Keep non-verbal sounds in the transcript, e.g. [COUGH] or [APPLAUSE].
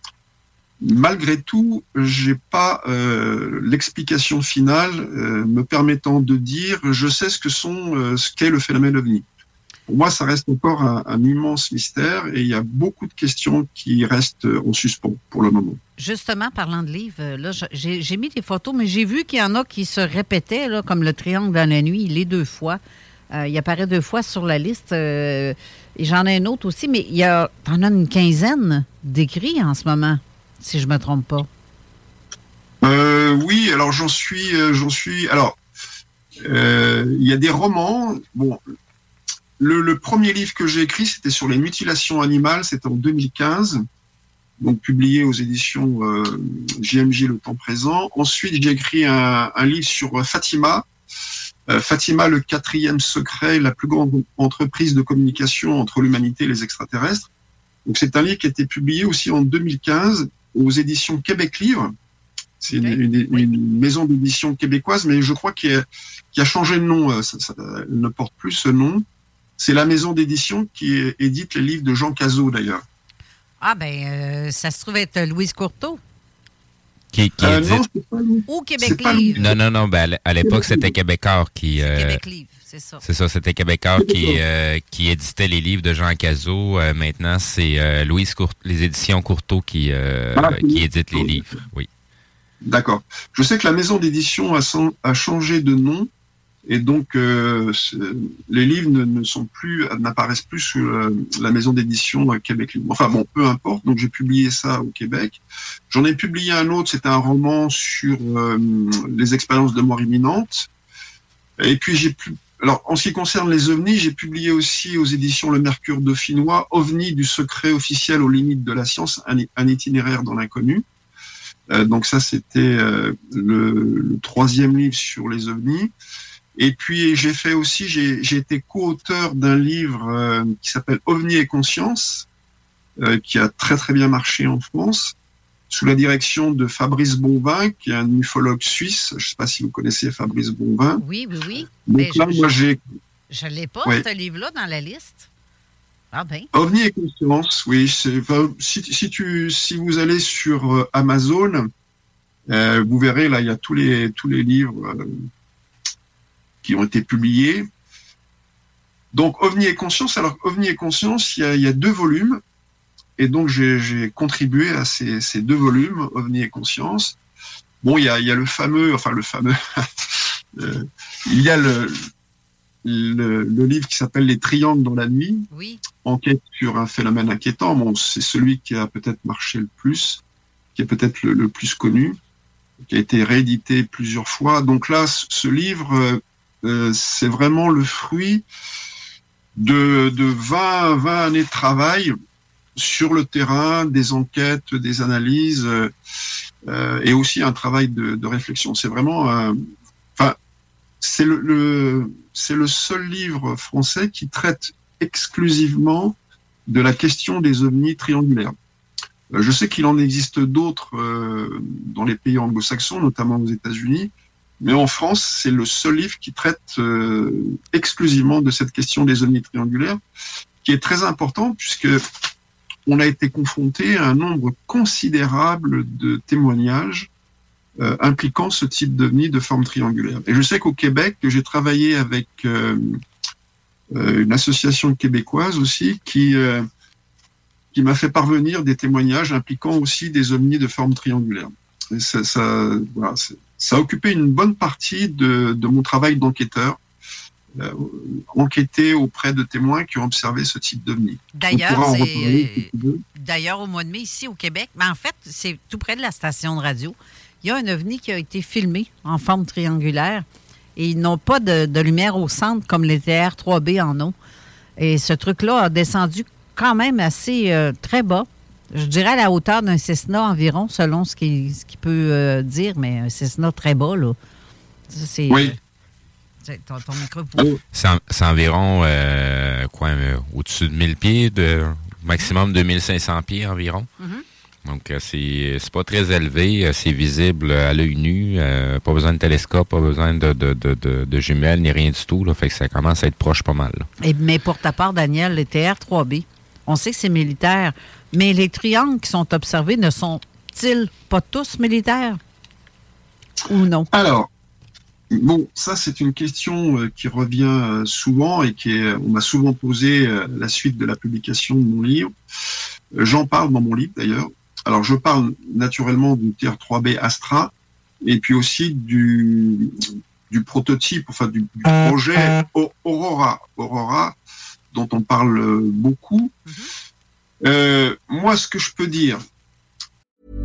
Malgré tout, j'ai pas euh, l'explication finale euh, me permettant de dire je sais ce que sont euh, ce qu'est le phénomène ovni. Pour moi, ça reste encore un, immense mystère et il y a beaucoup de questions qui restent en suspens pour le moment. Justement, parlant de livres, là, j'ai mis des photos, mais j'ai vu qu'il y en a qui se répétaient, comme le triangle dans la nuit, les deux fois. Il apparaît deux fois sur la liste. et j'en ai un autre aussi, mais il y a, une quinzaine d'écrits en ce moment, si je me trompe pas. Euh, oui, alors j'en suis, euh, j'en suis. Alors, euh, il y a des romans. Bon, le, premier livre que j'ai écrit, c'était sur les mutilations animales. C'était en 2015, donc publié aux éditions euh, JMJ Le Temps Présent. Ensuite, j'ai écrit un, livre sur Fatima. Fatima, le quatrième secret, la plus grande entreprise de communication entre l'humanité et les extraterrestres. Donc, c'est un livre qui a été publié aussi en 2015 aux éditions Québec Livre. C'est une, une- une maison d'édition québécoise, mais je crois qu'il a, qui a changé de nom. euh, ça- ça- elle ne porte plus ce nom. C'est la maison d'édition qui édite les livres de Jean Cazot, d'ailleurs. Ah, ben, euh, ça se trouve être Louise Courteau. Qui, qui Euh, édite- non, c'est pas lui. Ou Québec pas Livre. Non, non, non. Ben, à l'époque, c'était Québécois qui. euh, Québec Livre, c'est ça. C'est ça, c'était Québécois qui, euh, qui éditait les livres de Jean Cazot. Euh, maintenant, c'est euh, Louise Court les éditions Courteau qui, euh, Ah, qui édite les livres. Oui. D'accord. Je sais que la maison d'édition a, changé de nom et donc euh, les livres ne, ne sont plus n'apparaissent plus sous la maison d'édition Québec Libre. Enfin bon, peu importe. Donc j'ai publié ça au Québec. J'en ai publié un autre. C'était un roman sur euh, les expériences de mort imminente. Et puis j'ai pu. Alors, en ce qui concerne les ovnis, j'ai publié aussi aux éditions Le Mercure Dauphinois, OVNI du secret officiel aux limites de la science, un, itinéraire dans l'inconnu. Euh, donc ça, c'était euh, le, troisième livre sur les ovnis. Et puis j'ai fait aussi, j'ai été co-auteur d'un livre euh, qui s'appelle OVNI et conscience, qui a très très bien marché en France, sous la direction de Fabrice Bonvin, qui est un ufologue suisse. Je ne sais pas si vous connaissez Fabrice Bonvin. Oui, oui, oui. Mais Donc là, je- moi j'ai Je l'ai pas, ce livre-là, dans la liste. Ah ben. OVNI et conscience, oui. enfin, si, si, tu, si vous allez sur euh, Amazon, euh, vous verrez, là, il y a tous les, tous les livres euh, qui ont été publiés. Donc, OVNI et conscience, alors OVNI et conscience, il y a, il y a deux volumes. Et donc, j'ai contribué à ces, ces deux volumes, OVNI et conscience. Bon, il y a, il y a le fameux, enfin le fameux, [LAUGHS] euh, il y a le, le, le livre qui s'appelle Les triangles dans la nuit Oui. enquête sur un phénomène inquiétant. Bon, c'est celui qui a peut-être marché le plus, qui est peut-être le, le plus connu, qui a été réédité plusieurs fois. Donc là, ce livre, euh, euh, c'est vraiment le fruit de, de 20, 20 années de travail sur le terrain, des enquêtes, des analyses, euh, euh, et aussi un travail de, réflexion. C'est vraiment, un- enfin, c'est le, c'est le seul livre français qui traite exclusivement de la question des ovnis triangulaires. Euh, Je sais qu'il en existe d'autres euh, dans les pays anglo-saxons, notamment aux États-Unis, mais en France, c'est le seul livre qui traite euh, exclusivement de cette question des ovnis triangulaires, qui est très important puisque on a été confronté à un nombre considérable de témoignages euh, impliquant ce type d'ovni de forme triangulaire. Et je sais qu'au Québec, j'ai travaillé avec euh, euh, une association québécoise aussi qui euh, qui m'a fait parvenir des témoignages impliquant aussi des ovnis de forme triangulaire. Et ça, ça, voilà, ça a occupé une bonne partie de, de mon travail d'enquêteur, enquêter auprès de témoins qui ont observé ce type d'ovni. D'ailleurs, euh. D'ailleurs, au mois de mai, ici au Québec, mais en fait, c'est tout près de la station de radio. Il y a un ovni qui a été filmé en forme triangulaire et ils n'ont pas de, de lumière au centre comme les TR-3B en ont. Et ce truc-là a descendu quand même assez euh, très bas. Je dirais à la hauteur d'un Cessna environ, selon ce qu'il ce peut euh, dire, mais un Cessna très bas, là. Oui. C'est ton, ton micro pour- C'est en- c'est environ euh, quoi, euh, au-dessus de 1000 pieds, de maximum 2500 pieds environ. Mhm. Donc, euh, c'est c'est pas très élevé, euh, c'est visible à l'œil nu, euh, pas besoin de télescope, pas besoin de, de, de, de- de jumelles, ni rien du tout. Là, fait que ça commence à être proche pas mal. Et- mais pour ta part, Daniel, les TR-3B, on sait que c'est militaire, mais les triangles qui sont observés ne sont-ils pas tous militaires? Ou non? Alors, bon, ça c'est une question euh, qui revient euh, souvent et qui est, on m'a souvent posé euh, la suite de la publication de mon livre. J'en parle dans mon livre d'ailleurs. Alors, je parle naturellement du TR-3B Astra et puis aussi du, du prototype, enfin du, du projet Aurora, Aurora, dont on parle beaucoup. Euh, moi, ce que je peux dire,